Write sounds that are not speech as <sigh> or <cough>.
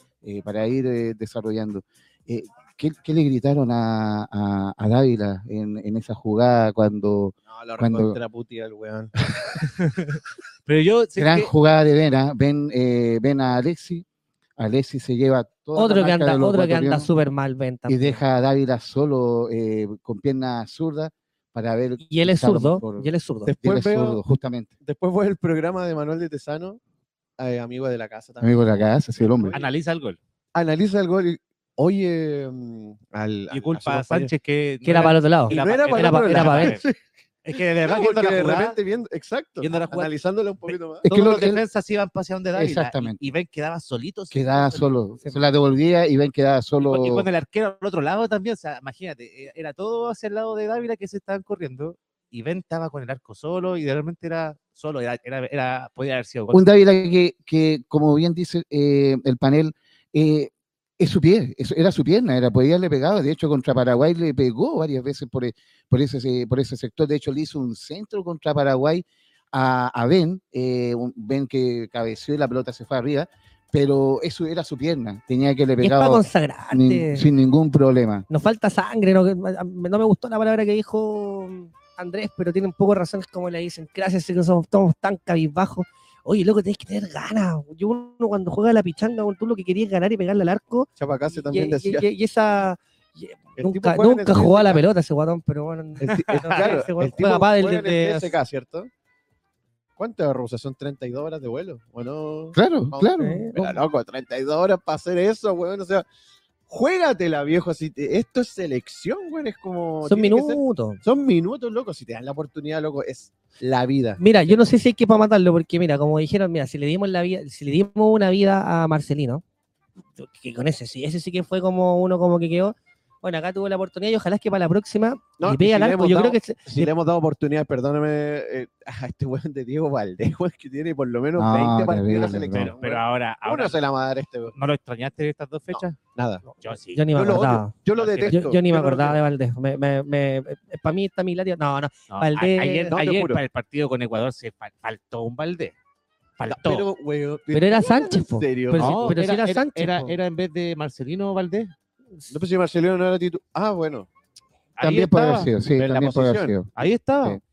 eh, para ir eh, desarrollando, eh, ¿qué, qué le gritaron a, a, a Dávila en, en esa jugada cuando... No, la Cuando- putia el weón. Pero yo sé gran que- jugada de Vena, ven, eh, ven a Alexis, Alexis se lleva toda la otro que marca de anda, los otro que anda ecuatorianos súper mal, Ben. y también. deja a Dávila solo eh, con pierna zurda para ver Y él es quizá a lo zurdo, mejor- y él es zurdo. él es <laughs> Después veo- zurdo, justamente. Después fue el programa de Manuel de Tesano, eh, amigo de la casa también. Amigo de la casa, sí, el hombre. analiza el gol. Analiza el gol y oye mm, al... Y al- culpa a su compañero. Sánchez que. Que era para el otro lado. y la- No era era para Era, pa- otro era lado. para ver. <laughs> Es que de verdad, No, viendo porque la de jugada, repente viendo, exacto, viendo la jugada- analizándola un poquito más. Es que todos lo los que- defensas iban paseando de Dávila. Exactamente. Y, y ven quedaba solito. sí. Quedaba solo, se la devolvía y ven quedaba Y con- Y solo. con el arquero al otro lado también. O sea, imagínate, eh, era todo hacia el lado de Dávila que se estaban corriendo. Y Ben estaba con el arco solo y realmente era solo. Era, era, era- podía haber sido gol. Un Dávila que, que, como bien dice eh, el panel, eh, es su pie, es- era su pierna, era, podía haberle pegado. De hecho, contra Paraguay le pegó varias veces por, e- por, ese, se- por ese sector. De hecho, le hizo un centro contra Paraguay a, a Ben, eh, un Ben que cabeció y la pelota se fue arriba, pero eso era su pierna, tenía que le Y es para pegado consagrarte. sin ningún problema. Nos falta sangre. No, no me gustó la palabra que dijo Andrés, pero tiene un poco razón como le dicen. Gracias, que somos, estamos tan cabizbajos. Oye, loco, tenés que tener ganas. Yo uno cuando juega a la pichanga, tú lo que querías es ganar y pegarle al arco. Chapacase Y, también y- decía. y- y esa, El tipo Nunca, juega en nunca el jugó a la CSKA. pelota ese guatón, pero bueno. <laughs> eh, El ti- el- no, claro, <laughs> ese weón el tipo juega pádel juega en desde el hace- CSKA, ¿cierto? ¿Cuántas rusas son 32 horas de vuelo? ¿O no? Claro, Vamos, claro. eh, Pero loco, 32 horas para hacer eso, weón. O sea, juégatela, viejo. Si te- esto es selección, weón. Es como. Son tiene que ser- minutos. son minutos, loco. Si te dan la oportunidad, loco, es la vida. Mira, yo no sé si hay que para matarlo, porque mira, como dijeron, mira, si le dimos la vida, si le dimos una vida a Marcelino, que con ese sí, ese sí que fue como uno como que quedó. Bueno, acá tuvo la oportunidad y ojalá es que para la próxima No, le y si pegue al le arco. hemos Yo dado- creo que se- Si le hemos dado oportunidad, perdóname, eh, a este weón de Diego Valdés, <laughs> weón, que tiene por lo menos Ah, 20 partidos en la terrible, selección. Pero, weón. pero ahora, ¿Cómo ahora no se la va a dar este, weón? ¿no lo extrañaste de estas dos fechas? Nada. Yo sí. yo ni me Yo lo, acordaba. odio, yo lo Yo- yo detesto. Yo, yo ni me lo acordaba de detesto. Valdés. Me, me, para mí está Milario. No, no. No, a- Valdés- ayer No, te ayer juro. para el partido con Ecuador se fal- faltó un Valdés. No, Faltó. Pero, weón, Pero era ¿en Sánchez, po. serio? Pero no, sí, pero sí era Sánchez, Era, po. era en vez de Marcelino Valdés. no pensé que Marcelino no era titular. Ah, bueno. Ahí También puede haber estaba, sido, sí, pero en la también puede haber posición. sido. Ahí estaba. Sí.